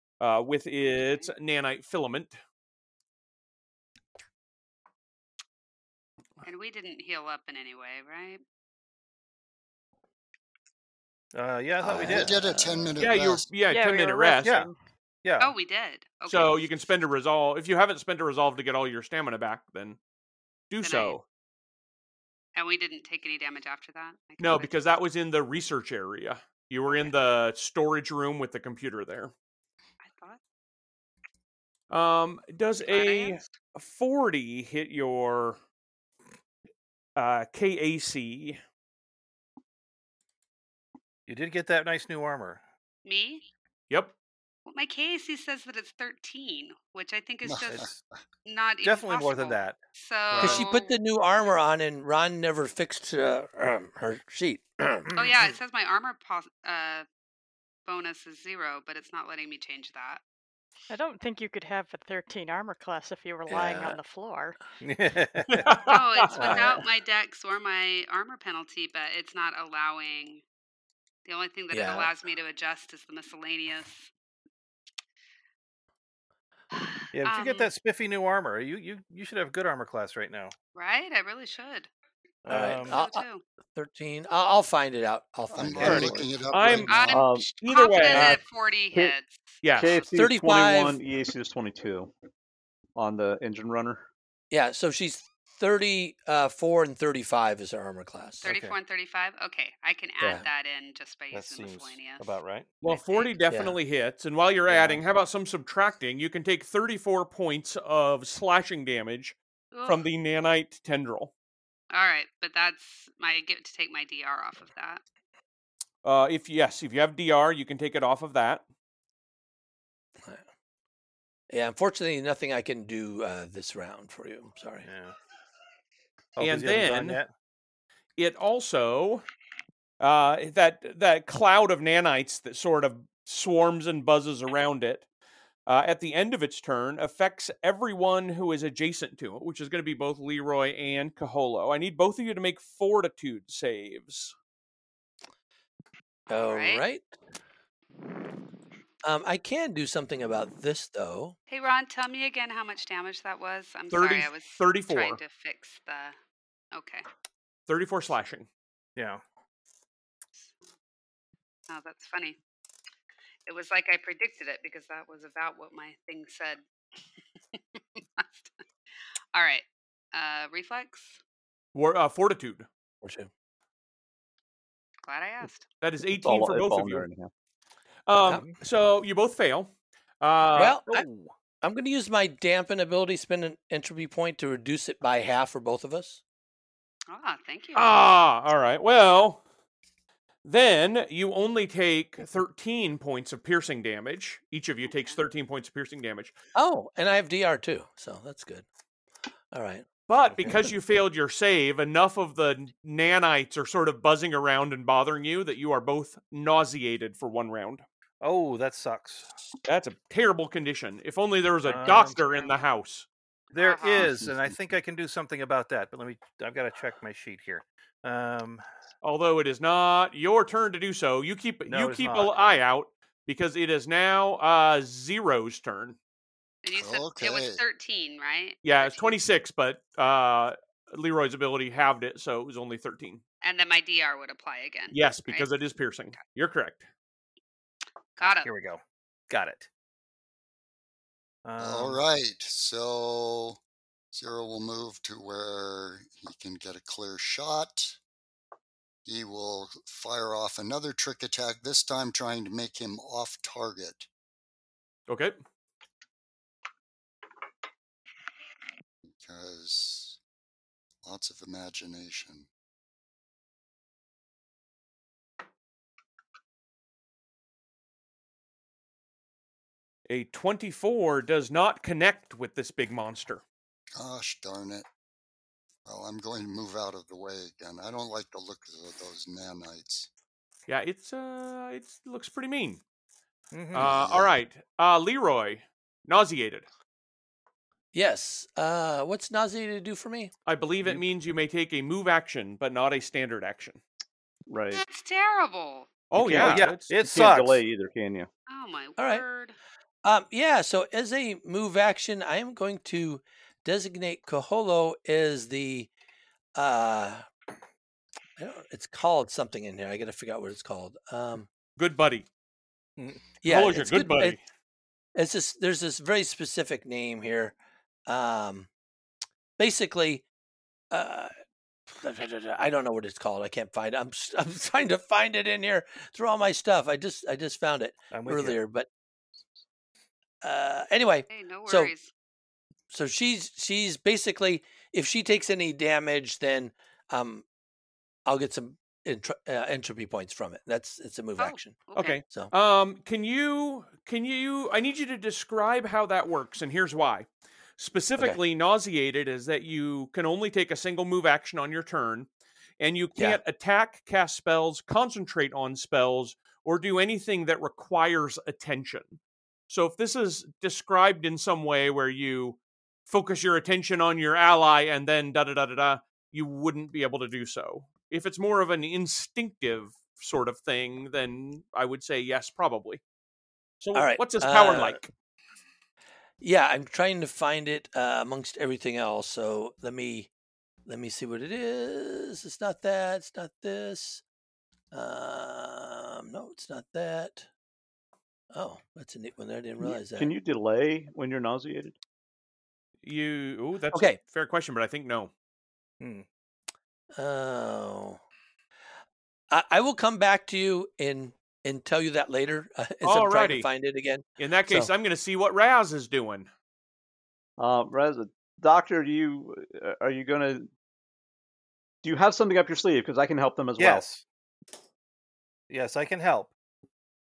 uh, with its nanite filament. And we didn't heal up in any way, right? Uh, yeah, I thought we We did. did a 10 minute yeah, you're rest. yeah, ten we minute were rest. Yeah. resting. Yeah. Oh, we did. Okay. So you can spend a resolve if you haven't spent a resolve to get all your stamina back. Then do Then I- so. And we didn't take any damage after that. I No, counted. because that was in the research area. You were in the storage room with the computer there. I thought. Um, does glad I a asked. 40 hit your uh, KAC? You did get that nice new armor. Me? Yep. Well, my KAC says that it's 13, which I think is No. just not even Definitely more than possible. that. So Because she Um put the new armor on and Ron never fixed uh, um, her sheet. Oh yeah, it says my armor pos- uh, bonus is zero, but it's not letting me change that. I don't think you could have a 13 armor class if you were lying Yeah. on the floor. Oh, it's Uh, without my dex or my armor penalty, but it's not allowing. The only thing that Yeah. it allows me to adjust is the miscellaneous. yeah, but you get Um, that spiffy new armor. You you you should have good armor class right now. Right? I really should. All right, Um, I'll- So too. 13. I'll, I'll find it out. I'll I'm, find I'm it out. looking it up I'm- right I'm now. Um, Either way, confident uh, that 40 hit- hits. Yeah. KFC 35. is 21, EAC is 22 on the engine runner. Yeah, so she's 34 and 35 is her armor class. 34 and 35. Okay, I can add Yeah. that in just by that using seems miscellaneous. about right. Well, 40 definitely hits. And while you're Yeah. adding, how about some subtracting? You can take 34 points of slashing damage Ooh, from the nanite tendril. All right, but that's my I get to take my DR off of that. Uh, if yes, if you have DR, you can take it off of that. Yeah, unfortunately, nothing I can do uh, this round for you. I'm sorry. Yeah. Oh, 'cause And you haven't gone then- yet? It also uh, that that cloud of nanites that sort of swarms and buzzes around it. Uh, at the end of its turn, affects everyone who is adjacent to it, which is going to be both Leroy and Caholo. I need both of you to make fortitude saves. All right. right. Um, I can do something about this, though. Hey Ron, tell me again how much damage that was. I'm 30, sorry, I was 34. trying to fix the. Okay, 34 slashing. Yeah. oh that's funny. It was like I predicted it because that was about what my thing said. last time. All right, uh, reflex. War, uh, fortitude. Or two. Glad I asked. That is It's 18 all- for it's both all of in you. there anyhow. Um, so you both fail. Uh, Well, I- oh, I'm going to use my dampen ability, spend an entropy point to reduce it by half for both of us. Ah, thank you. ah, all right. Well, then you only take 13 points of piercing damage. Each of you takes Okay. 13 points of piercing damage. Oh, and I have DR too, so that's good. All right. But Okay. because you failed your save, enough of the n- nanites are sort of buzzing around and bothering you that you are both nauseated for one round. Oh, that sucks. That's a terrible condition. If only there was a Um, doctor in the house. There Uh-huh. is, and I think I can do something about that. But let me. I've got to check my sheet here. Um. although it is not your turn to do so. You keep No, it you is keep an not. eye out because it is now uh Zero's turn. And you said it was Okay. 13, right? Yeah, it's 13. 26, but uh Leroy's ability halved it, so it was only 13. And then my DR would apply again. Yes, right? because it is piercing. You're correct. Got it. Here we go. Got it. Um, All right. So Zero will move to where he can get a clear shot. He will fire off another trick attack, this time trying to make him off target. Okay. because lots of imagination. A 24 does not connect with this big monster. Gosh darn it. Well, I'm going to move out of the way again. I don't like the look of those nanites. Yeah, it's uh it looks pretty mean. mhm. Uh all right. Uh Leroy nauseated. Yes. Uh, what's Nazi to do for me? I believe it You- means you may take a move action but not a standard action. Right. That's terrible. Oh can't- yeah. oh, yeah, that's- it You sucks. can't delay either, can you? Oh my All right. word. Um, yeah, so as a move action, I am going to designate Koholo as the uh I don't, it's called something in here. I gotta figure out what it's called. Um Good buddy. yeah, Cole is your it's good buddy. it- it's this there's this very specific name here. Um basically uh I don't know what it's called. I can't find it. I'm s- I'm trying to find it in here through all my stuff. I just I just found it I'm with you. earlier, but uh anyway, Hey, no So- worries. so she's she's basically if she takes any damage then um i'll get some entr- uh, entropy points from it. That's it's a move Oh. action. Okay. So Um, can you can you I need you to describe how that works and here's why. Specifically, nauseated is that you can only take a single move action on your turn and you Yeah. can't attack, cast spells, concentrate on spells or do anything that requires attention. So if this is described in some way where you focus your attention on your ally and then da da da da da, you wouldn't be able to do so. If it's more of an instinctive sort of thing, then I would say yes, probably. So All right, what's his power uh, like? yeah, I'm trying to find it uh, amongst everything else. So let me let me see what it is. It's not that. It's not this. Um, no, it's not that. Oh, that's a neat one. there. I didn't Can you- realize that. Can you delay when you're nauseated? You ooh, that's Okay. a fair question, but I think no. Oh, I, I will come back to you and and tell you that later. uh, As I'm trying to Alrighty. find it again. In that case, So- I'm going to see what Raz is doing. Uh, Reza, doctor, do you uh, are you gonna do you have something up your sleeve? Because I can help them as Yes. Yes, I can help.